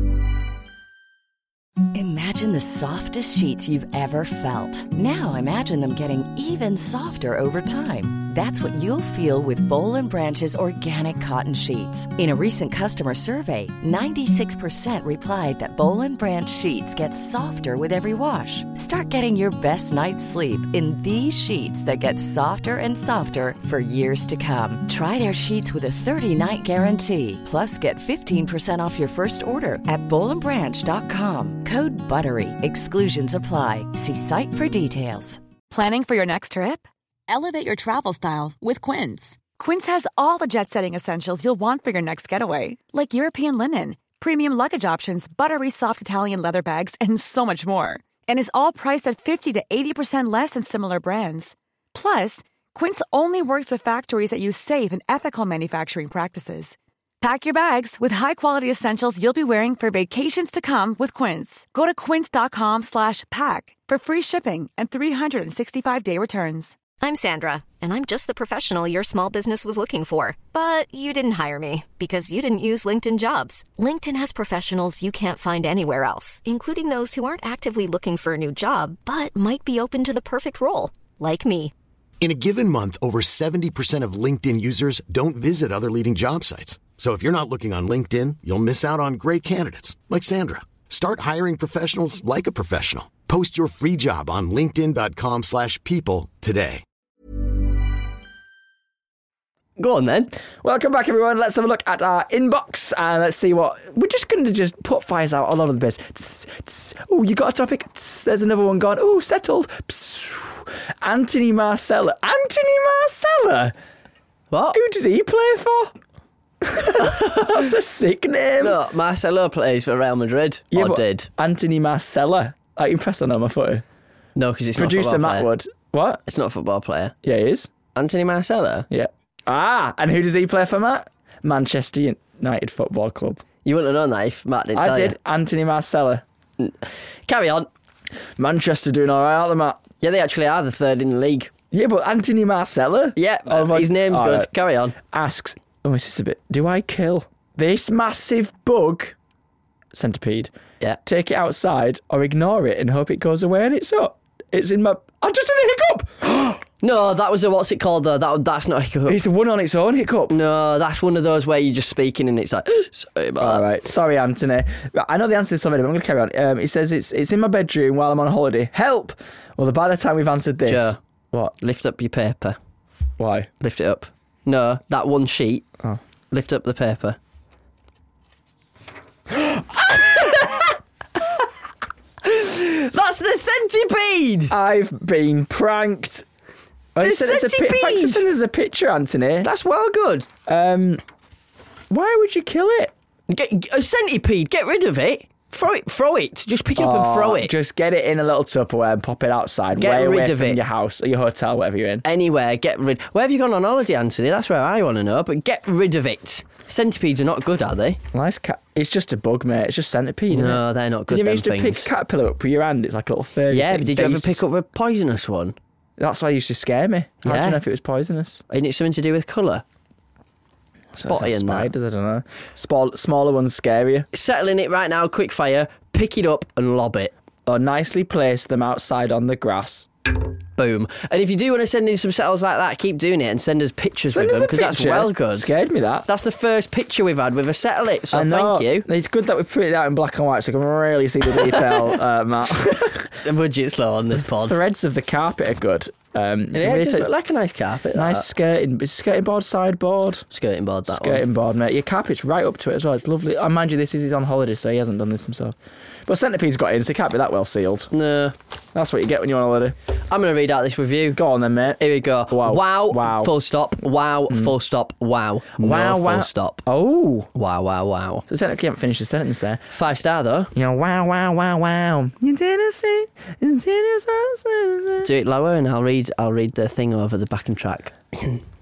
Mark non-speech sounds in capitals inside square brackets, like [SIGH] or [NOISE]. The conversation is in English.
Imagine the softest sheets you've ever felt. Now imagine them getting even softer over time. That's what you'll feel with Bowl and Branch's organic cotton sheets. In a recent customer survey, 96% replied that Bowl and Branch sheets get softer with every wash. Start getting your best night's sleep in these sheets that get softer and softer for years to come. Try their sheets with a 30-night guarantee. Plus, get 15% off your first order at bowlandbranch.com. Code BUTTERY. Exclusions apply. See site for details. Planning for your next trip? Elevate your travel style with Quince. Quince has all the jet setting essentials you'll want for your next getaway, like European linen, premium luggage options, buttery soft Italian leather bags, and so much more. And is all priced at 50 to 80% less than similar brands. Plus, Quince only works with factories that use safe and ethical manufacturing practices. Pack your bags with high-quality essentials you'll be wearing for vacations to come with Quince. Go to quince.com/pack for free shipping and 365-day returns. I'm Sandra, and I'm just the professional your small business was looking for. But you didn't hire me because you didn't use LinkedIn jobs. LinkedIn has professionals you can't find anywhere else, including those who aren't actively looking for a new job but might be open to the perfect role, like me. In a given month, over 70% of LinkedIn users don't visit other leading job sites. So if you're not looking on LinkedIn, you'll miss out on great candidates like Sandra. Start hiring professionals like a professional. Post your free job on linkedin.com/people slash people today. Go on then. Welcome back, everyone. Let's have a look at our inbox and let's see what we're just going to just put fires out all over the place. Tss, tss. Oh, you got a topic? Tss, there's another one gone. Oh, settled. Psst. Anthony Marcella. Anthony Marcella. What? Who does he play for? [LAUGHS] That's a sick name. No, Marcelo plays for Real Madrid. Yeah, or but did. Anthony Marcella. Are you pressed on my foot? No, because it's Producer not a football Matt player. Wood. What? It's not a football player. Yeah, he is. Anthony Marcelo? Yeah. Ah, and who does he play for, Matt? Manchester United Football Club. You wouldn't have known that if Matt didn't I tell did. you. Anthony Marcella. Carry on. Manchester doing all right, aren't they, Matt? Yeah, they actually are the third in the league. Yeah, but Anthony Marcella. Yeah, uh, Oh, my- his name's all good. right. Carry on. Asks, oh, this is a bit. Do I kill this massive bug, centipede? Yeah. Take it outside or ignore it and hope it goes away and it's up. It's in my. I just had a hiccup. [GASPS] No, that was a what's it called though? That that's not a hiccup. It's one on its own hiccup. No, that's one of those where you're just speaking and it's like [GASPS] sorry about All that. right, sorry, Anthony. Right, I know the answer to this already, but I'm going to carry on. Um, it says it's it's in my bedroom while I'm on holiday. Help! Well, by the time we've answered this, Joe. what? Lift up your paper. Why? Lift it up. No, that one sheet. Lift up the paper. [GASPS] that's the centipede. I've been pranked. Oh, you The said it's a pi- centipede! thanks for sending us a picture, Anthony. That's well good. Um, why would you kill it? Get, a centipede. Get rid of it. Throw it. Throw it. Just pick it up and throw Or it. Oh, Just get it in a little Tupperware and pop it outside. Get way rid away of from it. your house or your hotel, whatever you're in. Anywhere, get rid. Where have you gone on holiday, Anthony? That's where I want to know. But get rid of it. Centipedes are not good, are they? Nice cat. It's just a bug, mate. It's just centipede. isn't No, it? they're not Did good. you ever them used to pick things. a caterpillar up with your hand? It's like a little furry. yeah, thing. but did They you ever used to pick up a poisonous one? That's why it used to scare me. How do Yeah. you know if it was poisonous? Isn't it something to do with colour? Spotty Like and that. spiders, I don't know. Small, smaller ones scarier. Settling it right now, quick fire. Pick it up and lob it. Or nicely place them outside on the grass. Boom. And if you do want to send in some settles like that, keep doing it and send us pictures Send with us them a because that's picture. well good. Scared me that. That's the first picture we've had with a settle it. So I know. thank you. It's good that we put it out in black and white so I can really see the detail, [LAUGHS] uh, Matt. The budget's low [LAUGHS] on this pod. Threads of the carpet are good. Um, you Yeah, can it really does take- look like a nice carpet. nice that. skirting, is it skirting board, sideboard, skirting board. That skirting one. board, mate. Your carpet's right up to it as well. It's lovely. I mind you, this is he's on holiday, so he hasn't done this himself. But centipede's got in, so it can't be that well sealed. No, That's what you get when you're on holiday. I'm gonna read out this review. Go on then, mate. Here we go. Wow. Wow. Wow. Full stop. Wow. Full stop. Wow. Wow, Hmm. No wow. Full stop. Oh, Wow. Wow. Wow. so technically, I haven't finished the sentence there. Five star though. You know, wow, wow, wow, wow. You didn't see, you didn't see. Do it lower, and I'll read. I'll read the thing over the backing track.